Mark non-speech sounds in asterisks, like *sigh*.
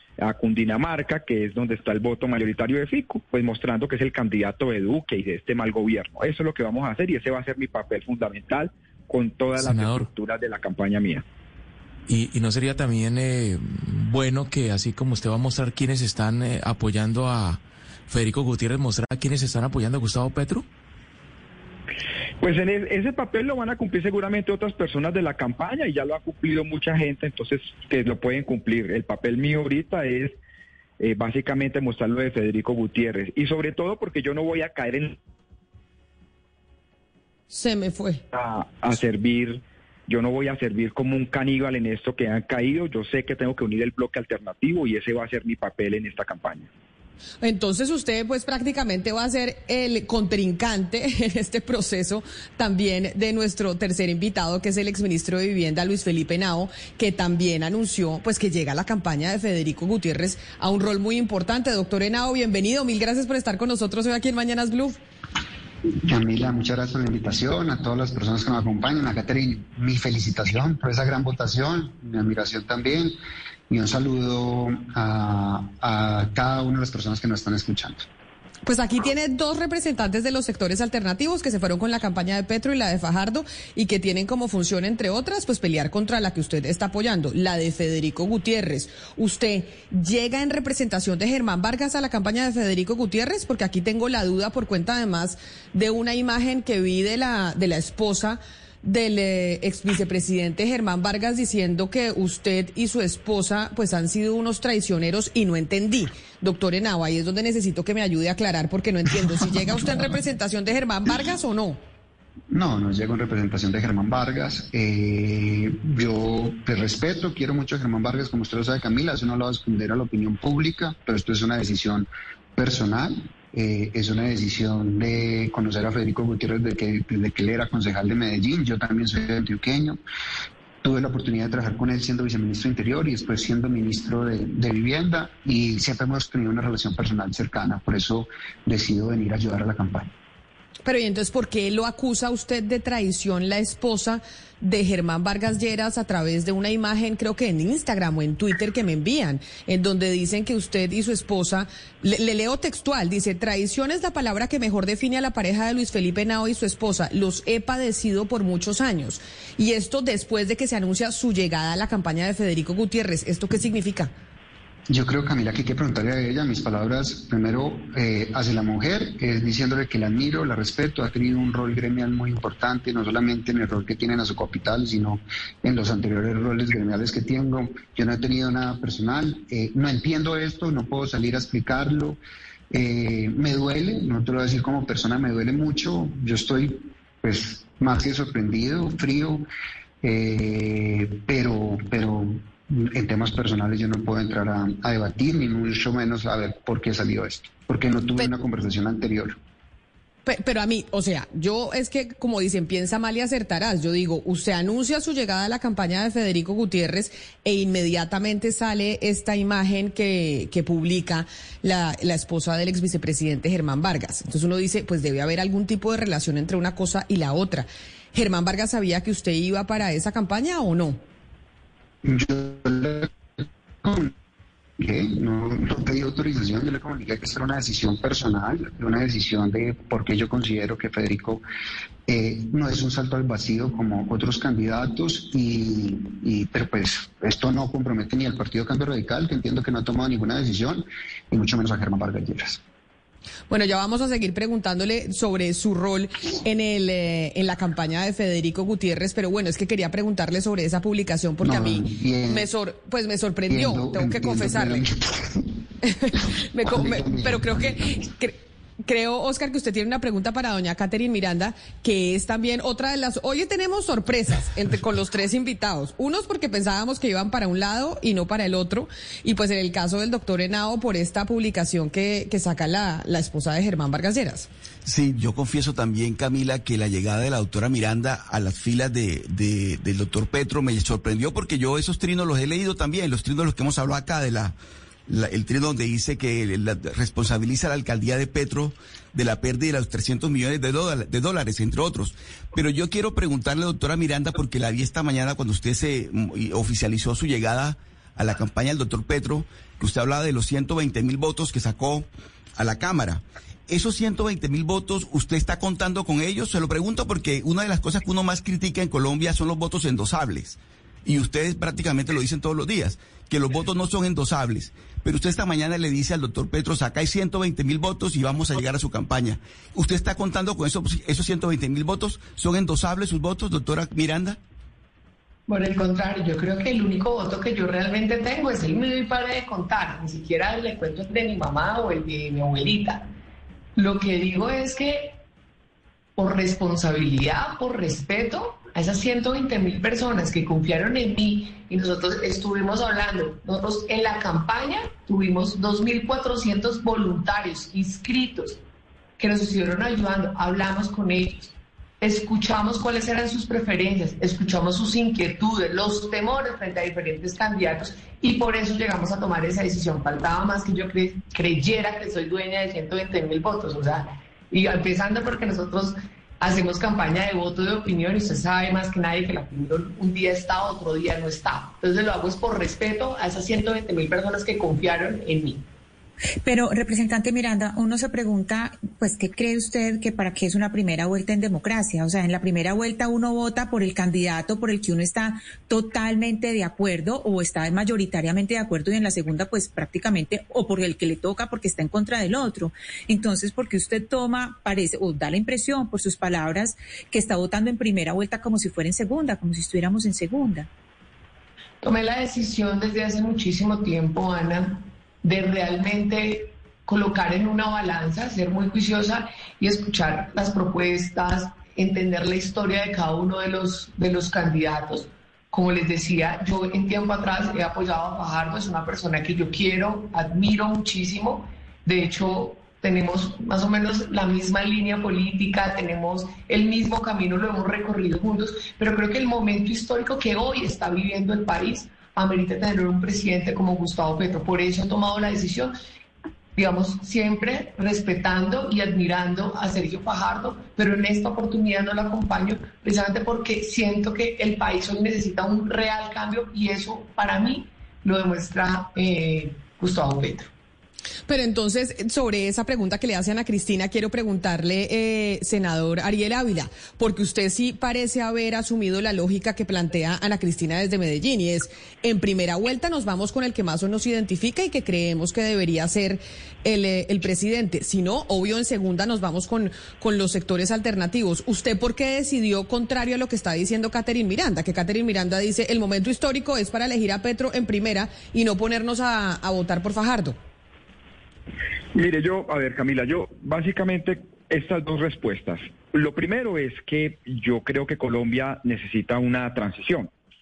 a Cundinamarca, que es donde está el voto mayoritario de Fico, pues mostrando que es el candidato de Duque y de este mal gobierno. Eso es lo que vamos a hacer y ese va a ser mi papel fundamental con todas las estructuras de la campaña mía. ¿Y, no sería también eh, bueno que así como usted va a mostrar quiénes están eh, apoyando a Federico Gutiérrez, mostrar a quiénes están apoyando a Gustavo Petro? Pues en ese papel lo van a cumplir seguramente otras personas de la campaña y ya lo ha cumplido mucha gente, entonces que lo pueden cumplir. El papel mío ahorita es eh, básicamente mostrar lo de Federico Gutiérrez y sobre todo porque yo no voy a caer en Se me fue. A, a servir, yo no voy a servir como un caníbal en esto que han caído. Yo sé que tengo que unir el bloque alternativo y ese va a ser mi papel en esta campaña. Entonces usted pues prácticamente va a ser el contrincante *laughs* en este proceso también de nuestro tercer invitado, que es el exministro de Vivienda, Luis Felipe Nao, que también anunció pues que llega la campaña de Federico Gutiérrez a un rol muy importante. Doctor Henao, bienvenido. Mil gracias por estar con nosotros hoy aquí en Mañanas Blue. Camila, muchas gracias por la invitación, a todas las personas que nos acompañan, a Catherine, mi felicitación por esa gran votación, mi admiración también, y un saludo a, a cada una de las personas que nos están escuchando. Pues aquí tiene dos representantes de los sectores alternativos que se fueron con la campaña de Petro y la de Fajardo y que tienen como función, entre otras, pues pelear contra la que usted está apoyando, la de Federico Gutiérrez. ¿Usted llega en representación de Germán Vargas a la campaña de Federico Gutiérrez? Porque aquí tengo la duda por cuenta además de una imagen que vi de la, de la esposa del eh, ex vicepresidente Germán Vargas diciendo que usted y su esposa pues han sido unos traicioneros y no entendí. Doctor Henao, ahí es donde necesito que me ayude a aclarar porque no entiendo si llega usted en *laughs* representación de Germán Vargas o no. No, no llego en representación de Germán Vargas. Eh, yo te respeto, quiero mucho a Germán Vargas, como usted lo sabe, Camila, eso no lo va a esconder a la opinión pública, pero esto es una decisión personal. Eh, es una decisión de conocer a Federico Gutiérrez desde que, desde que él era concejal de Medellín. Yo también soy antioqueño. Tuve la oportunidad de trabajar con él siendo viceministro de Interior y después siendo ministro de, de, Vivienda y siempre hemos tenido una relación personal cercana. Por eso decido venir a ayudar a la campaña. Pero y entonces, ¿por qué lo acusa usted de traición la esposa de Germán Vargas Lleras a través de una imagen, creo que en Instagram o en Twitter que me envían, en donde dicen que usted y su esposa, le, le, leo textual, dice, traición es la palabra que mejor define a la pareja de Luis Felipe Nao y su esposa, los he padecido por muchos años. Y esto después de que se anuncia su llegada a la campaña de Federico Gutiérrez, ¿esto qué significa? Yo creo, Camila, que hay que preguntarle a ella mis palabras, primero, eh, hacia la mujer, es diciéndole que la admiro, la respeto, ha tenido un rol gremial muy importante, no solamente en el rol que tiene en su capital, sino en los anteriores roles gremiales que tengo. Yo no he tenido nada personal, eh, no entiendo esto, no puedo salir a explicarlo, eh, me duele, no te lo voy a decir como persona, me duele mucho, yo estoy pues más que sorprendido, frío, pero, pero en temas personales yo no puedo entrar a, a, debatir, ni mucho menos a ver por qué salió esto, porque no tuve pero, una conversación anterior. Pero, pero, a mí, o sea, yo es que, como dicen, piensa mal y acertarás. Yo digo, usted anuncia su llegada a la campaña de Federico Gutiérrez e inmediatamente sale esta imagen que, que publica la, la esposa del ex vicepresidente Germán Vargas. Entonces uno dice, pues debe haber algún tipo de relación entre una cosa y la otra. ¿Germán Vargas sabía que usted iba para esa campaña o no? Yo le comuniqué, no, no pedí autorización, yo le comuniqué que era una decisión personal, una decisión de por qué yo considero que Federico eh, no es un salto al vacío como otros candidatos, y, y, pero pues esto no compromete ni al Partido Cambio Radical, que entiendo que no ha tomado ninguna decisión, y mucho menos a Germán Vargas Lleras. Bueno, ya vamos a seguir preguntándole sobre su rol en el eh, en la campaña de Federico Gutiérrez, pero bueno, es que quería preguntarle sobre esa publicación porque no, a mí bien, me sor, pues me sorprendió, tengo que confesarle. *laughs* me, me, pero creo que, que Creo, Oscar, que usted tiene una pregunta para doña Catherine Miranda, que es también otra de las... Hoy tenemos sorpresas entre, con los tres invitados. Unos porque pensábamos que iban para un lado y no para el otro. Y pues en el caso del doctor Henao, por esta publicación que, saca la, la esposa de Germán Vargas Lleras. Sí, yo confieso también, Camila, que la llegada de la doctora Miranda a las filas de, de, del doctor Petro me sorprendió porque yo esos trinos los he leído también, los trinos los que hemos hablado acá de la la, el trino donde dice que la, responsabiliza a la alcaldía de Petro de la pérdida de los 300 millones de, dólares, de dólares, entre otros. Pero yo quiero preguntarle, doctora Miranda, porque la vi esta mañana cuando usted se oficializó su llegada a la campaña del doctor Petro, que usted hablaba de los 120 mil votos que sacó a la Cámara. Esos 120 mil votos, ¿usted está contando con ellos? Se lo pregunto porque una de las cosas que uno más critica en Colombia son los votos endosables. Y ustedes prácticamente lo dicen todos los días, que los votos no son endosables. Pero usted esta mañana le dice al doctor Petro, acá hay 120 mil votos y vamos a llegar a su campaña. ¿Usted está contando con eso, esos 120 mil votos? ¿Son endosables sus votos, doctora Miranda? Por el contrario, yo creo que el único voto que yo realmente tengo es el mío y para de contar. Ni siquiera le cuento el de mi mamá o el de mi abuelita. Lo que digo es que por responsabilidad, por respeto a esas 120 mil personas que confiaron en mí y nosotros estuvimos hablando, nosotros en la campaña tuvimos 2.400 voluntarios inscritos que nos estuvieron ayudando, hablamos con ellos, escuchamos cuáles eran sus preferencias, escuchamos sus inquietudes, los temores frente a diferentes candidatos y por eso llegamos a tomar esa decisión. Faltaba más que yo creyera que soy dueña de 120 mil votos, o sea, y empezando porque nosotros hacemos campaña de voto de opinión y usted sabe más que nadie que la opinión un día está, otro día no está. Entonces lo hago es por respeto a esas 120 mil personas que confiaron en mí. Pero, representante Miranda, uno se pregunta, pues, ¿qué cree usted que para qué es una primera vuelta en democracia? O sea, en la primera vuelta uno vota por el candidato por el que uno está totalmente de acuerdo o está mayoritariamente de acuerdo y en la segunda, pues, prácticamente, o por el que le toca porque está en contra del otro. Entonces, porque usted toma, parece, o da la impresión por sus palabras, que está votando en primera vuelta como si fuera en segunda, como si estuviéramos en segunda. Tomé la decisión desde hace muchísimo tiempo, Ana, de realmente colocar en una balanza, ser muy juiciosa y escuchar las propuestas, entender la historia de cada uno de los, de los candidatos. Como les decía, yo en tiempo atrás he apoyado a Fajardo, es una persona que yo quiero, admiro muchísimo. De hecho, tenemos más o menos la misma línea política, tenemos el mismo camino, lo hemos recorrido juntos, pero creo que el momento histórico que hoy está viviendo el país amerita tener un presidente como Gustavo Petro. Por eso he tomado la decisión, digamos, siempre respetando y admirando a Sergio Fajardo, pero en esta oportunidad no lo acompaño precisamente porque siento que el país hoy necesita un real cambio y eso para mí lo demuestra eh, Gustavo Petro. Pero entonces, sobre esa pregunta que le hacen a Cristina, quiero preguntarle, eh, senador Ariel Ávila, porque usted sí parece haber asumido la lógica que plantea Ana Cristina desde Medellín, y es, en primera vuelta nos vamos con el que más nos identifica y que creemos que debería ser el, eh, el presidente. Si no, obvio, en segunda nos vamos con, los sectores alternativos. ¿Usted por qué decidió contrario a lo que está diciendo Catherine Miranda? Que Catherine Miranda dice, el momento histórico es para elegir a Petro en primera y no ponernos a votar por Fajardo. Mire, yo, a ver, Camila, yo básicamente estas dos respuestas. Lo primero es que yo creo que Colombia necesita una transición.